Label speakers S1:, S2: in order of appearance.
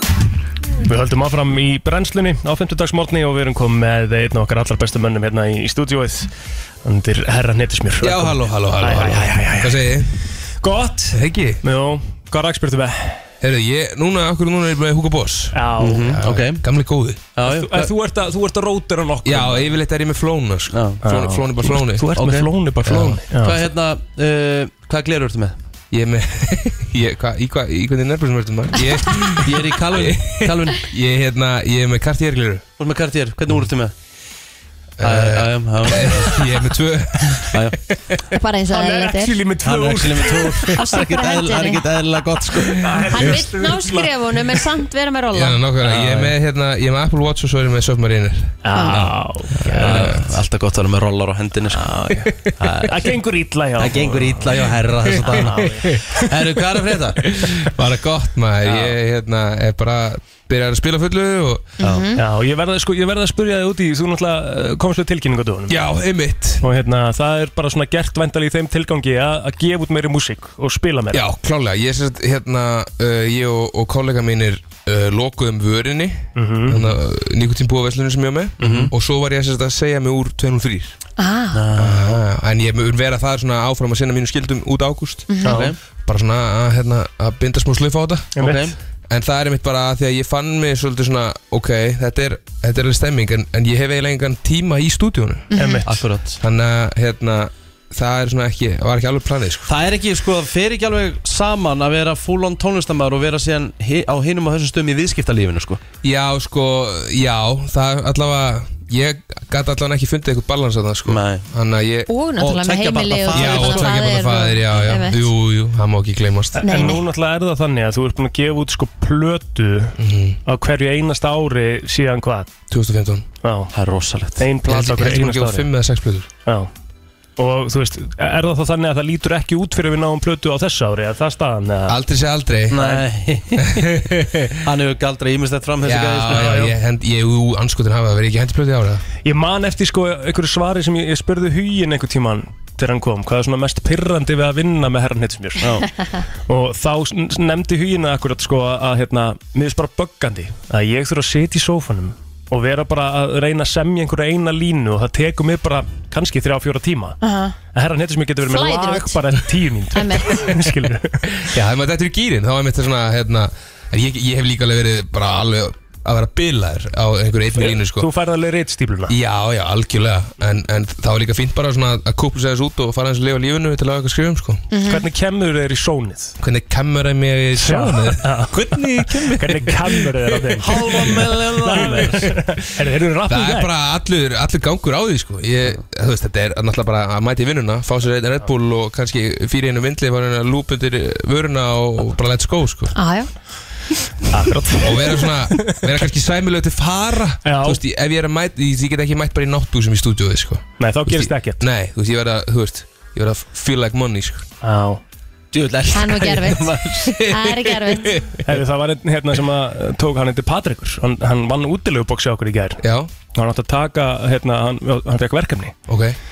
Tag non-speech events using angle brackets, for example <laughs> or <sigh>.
S1: Við höldum áfram í brennslunni á 50 dagsmorni og við erum komið með einn af okkar allar bestu mönnum hérna í, í stúdíóið Þannig herra netismjör
S2: Já, halló, halló, halló, halló. Hvað segið þið?
S1: Gott
S2: Ekki?
S1: Jó, hvað rækspyrtu með?
S2: Herru, ég, núna, okkur núna er ég með Hugo Boss
S1: Já,
S3: Mhm, ok
S2: Gamli góði Já,
S1: Þú, þú, ert að, þú ert að rótera nokkur
S2: Já, yfirleitt er ég með flónu, sko Flónu,
S3: Já.
S2: flónu bara flónu
S1: Þú ert með flónu bara flónu. Já.
S3: Hvað hérna, uh, hvað glerur ertu með?
S2: Ég er með, <laughs> ég, hva, í, hva, í hvernig nervusum ertu maður? Ég,
S3: ég er í Calvin, Calvin.
S2: Ég, hérna, ég er með kartérgliru
S3: Þú ert með kartér, hvernig úr ertu með? Æ, æ, æ, æ,
S2: Eh, <laughs> Ég er með tvö
S4: Bara eins og
S1: <laughs> Hann er
S4: eðlilegt
S1: actually með tvö
S3: Hann er
S1: úr.
S3: actually með tvö úr.
S1: <laughs>
S3: Það er ekkert eðl- það er ekkert eðlilega gott sko
S4: Hann vill ná skrefunum en samt vera með
S2: Já,
S4: róla
S2: nákvæmlega, ég er með, hérna, ég er með Apple Watch og svo er ég með Submariner
S1: Já,
S3: Ah, Alltaf gott að vera með rollar á hendinni sko.
S1: Ah, Það gengur illa, já
S3: Það gengur illa, já, herra þess að dana Herru, hvað er að frétta?
S2: Bara gott maður, ég hérna, er bara byrjar að spila fullu og
S1: Já,
S3: Mhm.
S1: ég verða sko, ég verða að spurja þig út í, þú náttúrulega uh, komst við tilkynningu á dögunum
S2: Já, einmitt
S1: Og hérna, það er bara svona gert vendal í þeim tilgangi að, að gefa út meiri músík og spila meira
S2: Já, klálega, ég sérst hérna uh, ég og, og kollega mínir uh, lokuðum vörinni mm
S4: Mhm.
S2: -hmm. þannig að nikotinbúaverslunum sem ég var með og svo var ég sérst að segja mig úr 203
S4: ah.
S2: ah. en ég mun vera það svona áfram að sinna mínum skildum út ágúst
S4: Mhm. Já.
S2: bara svona að, hérna, að binda smá slöf á þetta
S1: Einmitt.
S2: en það er mitt bara að því að ég fann mig svolítið svona, ok, þetta er, þetta er alveg stemming en, en ég hef eiginlega engan tíma í stúdíónu
S1: Mhm. Einmitt.
S3: Akkurat
S2: þannig að hérna, það er svona ekki, var ekki alveg planið sko.
S3: Það er ekki, sko, það fer ekki alveg saman að vera full on tónlistamæður og vera síðan hi- á hinum á þessum stöðum í viðskiptalífinu, sko
S2: Já, sko, já, það allavega, ég gæti allavega ekki fundið eitthvað balans að það, sko. Nei. Þannig að ég...
S4: Og náttúrulega með
S2: tveggja barna
S4: heimili og
S2: faðir. Já,
S4: barna
S2: og tvekja
S4: faðir
S2: bara
S4: og-
S2: faðir, já, já,
S4: Einmitt.
S2: jú, jú, það má ekki gleymast.
S1: En nú náttúrulega er það þannig að þú ert búin að gefa út sko plötu
S2: Mhm.
S1: á hverju einasta ári síðan hvað?
S2: 2015
S1: Já
S3: Það er rosalegt
S1: Einn plata á
S2: Ég held-
S1: hverju
S2: ég held ég
S1: einasta
S2: gefa út
S1: ári
S2: fimm eða sex plötur.
S1: Já Og þú veist, er það þá þannig að það lítur ekki út fyrir við náum plötu á þessu ári? Er það staðan? Eða?
S2: Aldrei sé aldrei
S3: Nei <laughs> Hann hefur galdra ímislegt fram þessi
S2: Já,
S3: gæði, sko
S2: já, ég hend, ég, jú, anskotin hafa, verið ekki hendi plötu í ára.
S1: Ég man eftir sko einhverju svari sem ég, ég spurði hugin einhver tíman þegar hann kom, hvað er svona mest pirrandi við að vinna með herran hitsmjör og þá s- nefndi hugina akkurat sko að hérna, mér er bara böggandi að ég þurfa að sitja í sófanum og vera bara að reyna að semja einhverja eina línu og það tekur mig bara kannski þrjá fjóra tíma
S4: Aha.
S1: að herran hitsmjör getur verið með
S4: Flæðir
S1: lag
S4: út.
S1: bara eftir tíu mín <laughs>
S2: Já, ef maður þetta er í gýrin, þá er mitt svona, hérna, en ég, ég hef líka alveg verið bara alveg að vera bilaður á einhverju einni línu sko.
S1: Þú færði alveg reitt stípluna
S2: Já, já, algjörlega En, en það var líka fínt bara svona að kúpla sér þessu út og fara eins og lifa lífinu til að hafa eitthvað skrifum sko.
S1: Mhm. Hvernig kemur þeir í sónið?
S2: Hvernig kemur þeir mér í
S1: <laughs>
S2: sjónið? Hvernig kemur
S1: Hvernig kemur þeir á þeim?
S2: Hálfa
S1: million dollars. Þeir eru rappið
S2: Það er bara allur, allur gangur á því sko. ég, Þú veist, þetta er náttúrulega bara að mæta í vinnuna Fá sér einn Red Bull og kannski fyrir einu vindli Fá hérna lúp undir vöruna og og bara let's go sko.
S4: Aja,
S2: og vera svona, vera kannski sæmilega til fara þú veist, ef ég er að mæta, ég, ég get ekki mætt bara í náttbúsum í stúdíóið, sko
S1: Nei, þá
S2: Þú veist,
S1: gerist
S2: ég-
S1: ekkert.
S2: Nei, þú veist, ég verða, þú veist, ég verða feel like money, sko
S1: Já
S4: <laughs>
S2: Djúvill
S4: það er nú gerfitt Það er gerfitt
S1: Hefði, það var einn hérna sem að eh, tók hann eitthvað Patrikur, hann, hann vann útilegu bóksi okkur í gær
S2: Já
S1: Hann átti að taka, hérna, hann, hann fekk verkefni
S2: Ok